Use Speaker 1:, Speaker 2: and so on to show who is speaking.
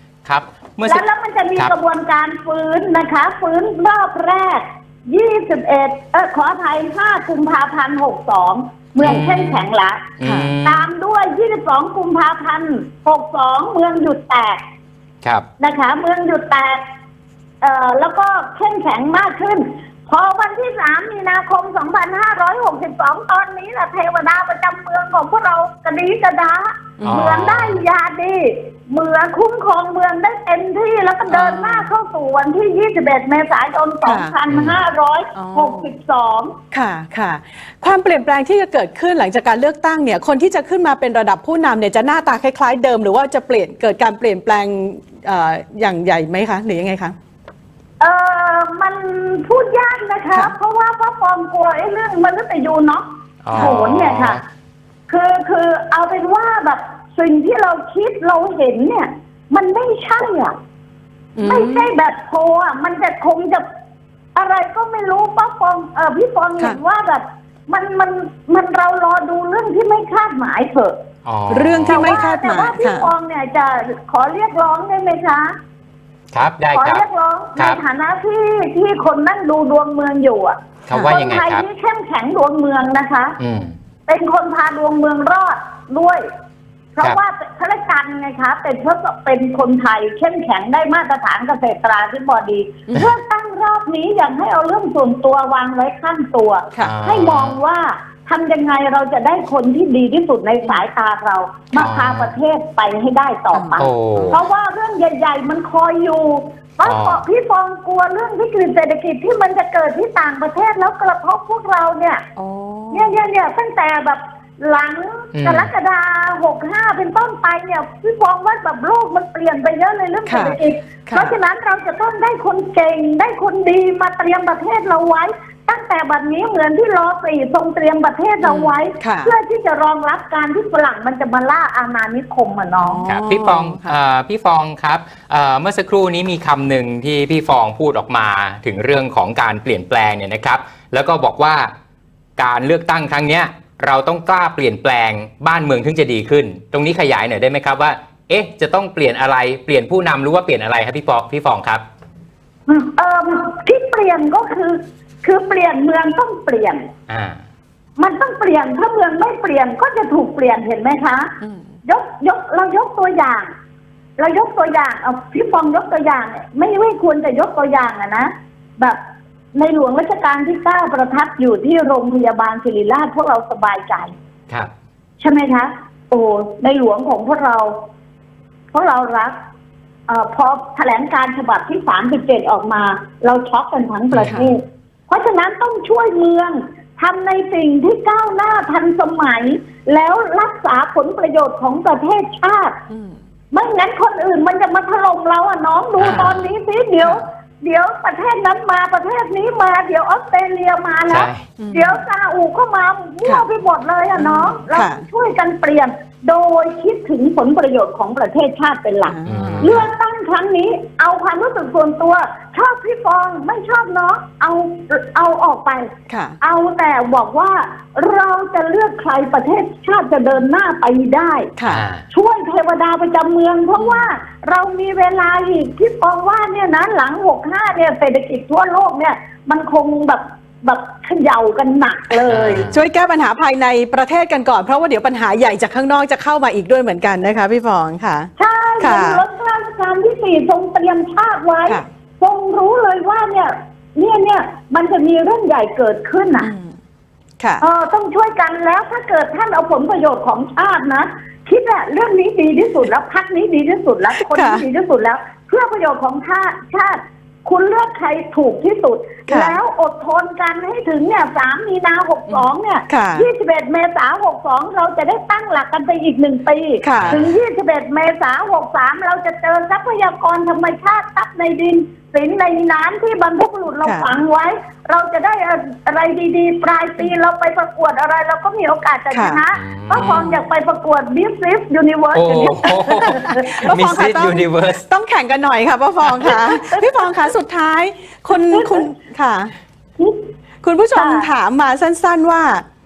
Speaker 1: ครับเมื่อ
Speaker 2: แล้
Speaker 1: สั
Speaker 2: ว
Speaker 1: ก
Speaker 2: แล้วมันจะมี
Speaker 1: ครับ
Speaker 2: กระบวนการฟื้นนะคะ ฟื้นรอบแรก 21 เออขออภัย5กุมภาพันธ์ 62 เมืองเข้มแข็งละ
Speaker 1: อืม
Speaker 2: ตามด้วย 22 กุมภาพันธ์ 62 เมืองหยุดแตก
Speaker 1: ครับ
Speaker 2: นะคะ เมืองหยุดแตกเอ่อแล้วก็เข้มแข็งมากขึ้น พอวันที่ 3 มีนาคม 2562 ตอนนี้แหละเทวดาประจำเมืองของพวกเรากระดีกระดา
Speaker 1: อ๋อ
Speaker 2: เหมือนได้ยาดี เหมือนคุ้มครองเมืองได้เต็มที่แล้วก็เดินหน้าเข้าสู่วันที่ 21 เมษายน 2562
Speaker 3: ค่ะค่ะ ความเปลี่ยนแปลงที่จะเกิดขึ้นหลังจากการเลือกตั้งเนี่ย คนที่จะขึ้นมาเป็นระดับผู้นำเนี่ยจะหน้าตาคล้าย ๆ เดิม หรือว่าจะเปลี่ยนเกิดการเปลี่ยนแปลงเอ่ออย่างใหญ่ไหมคะ หรือยังไงคะ
Speaker 2: เออมันพูดยากนะคะ
Speaker 3: ค่ะ
Speaker 2: เพราะว่าพระฟอมกลัวไอ้เรื่องมนุษย์ยูเนาะ
Speaker 1: อ๋อ
Speaker 2: โหนเนี่ยค่ะ คือคือเอาเป็นว่าแบบ สิ่งที่เราคิดเราเห็นเนี่ย มันไม่ใช่อะ
Speaker 3: อืม
Speaker 2: ไม่ใช่แบบโพลอะ มันจะคงจะอะไรก็ไม่รู้ป้าฟองเออพี่ฟองเห็นว่าแบบ มันมันมันเรารอดูเรื่องที่ไม่คาดหมายเถอะ
Speaker 1: อ๋อ
Speaker 3: เรื่องที่ไม่คาดห
Speaker 2: แต่
Speaker 3: มาย
Speaker 2: ว่าพี่
Speaker 3: ค่ะ
Speaker 2: ฟองเนี่ยจะขอเรียกร้องได้ไหมคะ
Speaker 1: ครับได้
Speaker 2: ขอ
Speaker 1: ครับ
Speaker 2: เรียกร้อง
Speaker 1: ค
Speaker 2: ใน
Speaker 1: รับ
Speaker 2: ฐานะที่ที่คนนั่งดูดวงเมืองอยู่อะ
Speaker 1: เขาว่ายังไง
Speaker 2: คนไทย
Speaker 1: ครับ
Speaker 2: ที่เข้มแข็งดวงเมืองนะคะ
Speaker 1: อืม
Speaker 2: เป็นคนพาดวงเมืองรอดด้วย เพราะ
Speaker 1: ครับ
Speaker 2: ว่าข้าราชการไงคะเป็นเพราะเป็นคนไทยเข้มแข็งได้มาตรฐานเกษตราธิบดี
Speaker 3: อืม
Speaker 2: เลือกตั้งรอบนี้อย่างให้เอาเรื่องส่วนตัววางไว้ข้างตัว
Speaker 3: ค่ะ
Speaker 2: ให้มองว่าทำยังไงเราจะได้คนที่ดีที่สุดในสายตาเรา มา
Speaker 1: อ๋อ
Speaker 2: พาประเทศไปให้ได้ต่อไป
Speaker 1: โอ้
Speaker 2: เพราะว่าเรื่องใหญ่ ๆ มันคอยอยู่ป้า
Speaker 1: อ๋อ
Speaker 2: บอกพี่ฟองกลัวเรื่องวิกฤตเศรษฐกิจที่มันจะเกิดที่ต่างประเทศแล้วกระทบพวกเราเนี่ย
Speaker 3: อ๋อ
Speaker 2: เนี่ยเนี่ยเนี่ยตั้งแต่แบบ หลัง
Speaker 1: อืม
Speaker 2: กรกฎาหกห้าเป็นต้นไปเนี่ยพี่ฟองว่าแบบโลกมันเปลี่ยนไปเยอะเลยเรื่องเศรษฐกิจ
Speaker 3: ค่ะ
Speaker 2: เพราะฉะนั้นเราจะต้องได้คนเก่ง ได้คนดีมาเตรียมประเทศเราไว้ ตั้งแต่บัดนี้เหมือนที่รอสี่ทรงเตรียมประเทศเราไว้
Speaker 3: ค่ะ
Speaker 2: เพื่อที่จะรองรับการที่ฝรั่งมันจะมาล่าอาณานิคมอะน้อง
Speaker 1: ครับพี่ฟอง
Speaker 3: ค่ะ
Speaker 1: เอ่อพี่ฟองครับเอ่อเมื่อสักครู่นี้มีคำหนึ่งที่พี่ฟองพูดออกมาถึงเรื่องของการเปลี่ยนแปลงเนี่ยนะครับ แล้วก็บอกว่าการเลือกตั้งครั้งเนี้ย เราต้องกล้าเปลี่ยนแปลงบ้านเมืองถึงจะดีขึ้น ตรงนี้ขยายหน่อยได้ไหมครับว่า เอ๊ะ จะต้องเปลี่ยนอะไรเปลี่ยนผู้นำหรือว่าเปลี่ยนอะไรครับพี่ฟองพี่ฟองครับ
Speaker 2: เอ่อที่เปลี่ยนก็คือ คือเปลี่ยนเมืองต้องเปลี่ยน
Speaker 1: อ่า
Speaker 2: มันต้องเปลี่ยนถ้าเมืองไม่เปลี่ยนก็จะถูกเปลี่ยนเห็นไหมคะ
Speaker 3: อืม
Speaker 2: ยกยกเรายกตัวอย่าง เรายกตัวอย่างเอาพี่ฟองยกตัวอย่างเนี่ยไม่ไม่ควรจะยกตัวอย่างอะนะแบบ ในหลวงรัชกาลที่เก้าประทับอยู่ที่โรงพยาบาลศิริราชพวกเราสบายใจ
Speaker 1: ครับ
Speaker 2: ใช่ไหมคะ โอ้ในหลวงของพวกเราพวกเรารักเออพอแถลงการฉบับที่สามสิบเจ็ดออกมา เราช็อกกันทั้งประเทศ เพราะฉะนั้นต้องช่วยเมืองทำในสิ่งที่ก้าวหน้าทันสมัย แล้วรักษาผลประโยชน์ของประเทศชาติ
Speaker 3: อืม
Speaker 2: ไม่งั้นคนอื่นมันจะมาถล่มเราอะน้องดู
Speaker 1: อ่า
Speaker 2: ตอนนี้สิเดี๋ยว เดี๋ยวประเทศนั้นมาประเทศนี้มาเดี๋ยวออสเตรเลียมานะ
Speaker 1: ใช่
Speaker 2: เดี๋ยวซาอุก็มามั่วไปหมดเลยอะน้องเรา
Speaker 3: ค่ะ
Speaker 2: ช่วยกันเปลี่ยน โดยคิดถึงผลประโยชน์ของประเทศชาติเป็นหลัก
Speaker 3: อ่า
Speaker 2: เลือกตั้งครั้งนี้ เอาความรู้สึกส่วนตัว ชอบพี่ฟองไม่ชอบเนาะเอาเอาออกไป
Speaker 3: ค่ะ
Speaker 2: เอาแต่บอกว่าเราจะเลือกใครประเทศชาติจะเดินหน้าไปได้
Speaker 3: ค่ะ
Speaker 1: อ่า
Speaker 2: ช่วยเทวดาประจำเมือง เพราะว่าเรามีเวลาอีกที่ฟองว่าเนี่ยนะหลังหกห้าเนี่ยเศรษฐกิจทั่วโลกเนี่ย มันคงแบบ แบบเขย่ากันหนักเลย
Speaker 1: อ่า
Speaker 3: ช่วยแก้ปัญหาภายในประเทศกันก่อน เพราะว่าเดี๋ยวปัญหาใหญ่จากข้างนอกจะเข้ามาอีกด้วยเหมือนกันนะคะ พี่ฟองค่ะ
Speaker 2: ใช่
Speaker 3: ค่ะ
Speaker 2: รัชกาลที่สี่ทรงเตรียมชาติไว้
Speaker 3: ค่ะ
Speaker 2: ทรงรู้เลยว่าเนี่ยเนี่ยเนี่ยมันจะมีเรื่องใหญ่เกิดขึ้น
Speaker 3: อื
Speaker 2: อะ
Speaker 3: มค่ะ
Speaker 2: เออต้องช่วยกันแล้วถ้าเกิดท่านเอาผลประโยชน์ของชาตินะคิดว่าเรื่องนี้ดีที่สุดแล้วพักนี้ดีที่สุดแล้วคนนี้
Speaker 3: ค่ะ
Speaker 2: ดีที่สุดแล้ว เพื่อประโยชน์ของชาติชาติ คุณเลือกใครถูกที่สุด
Speaker 3: ค่ะ
Speaker 2: แล้วอดทนกันให้ถึงเนี่ยสามมีนาหกสองเนี่ย
Speaker 3: ค่ะ
Speaker 2: ยี่สิบเอ็ดเมษาหกสองเราจะได้ตั้งหลักกันไปอีกหนึ่งปี
Speaker 3: ค่ะ
Speaker 2: ถึงยี่สิบเอ็ดเมษาหกสามเราจะเจอทรัพยากรธรรมชาติทรัพย์ในดินสินในน้ำที่บรรพบุรุษเรา
Speaker 3: ค่ะ
Speaker 2: ฝังไว้ เราจะได้อะไรดีๆ ปลายปีเราไปประกวดอะไร เราก็มีโอกาสจะชนะ
Speaker 1: อืม
Speaker 2: ป้าฟองอยากไปประกวดบิสซิสยูนิเวิร์ส
Speaker 1: โอ้
Speaker 2: อยู่นี่
Speaker 3: ป้า
Speaker 1: มิ
Speaker 3: ฟ
Speaker 1: ส
Speaker 3: อง
Speaker 1: ซิ
Speaker 3: ค่ะ
Speaker 1: ส
Speaker 3: ต้อง
Speaker 1: ยูนิเวิร์ส
Speaker 3: ต้องแข่งกันหน่อยค่ะป้าฟองค่ะ พี่ฟองค่ะสุดท้ายคุณคุณค่ะ คุณผู้ชม
Speaker 2: ค่ะ
Speaker 3: ถามมาสั้น ๆว่า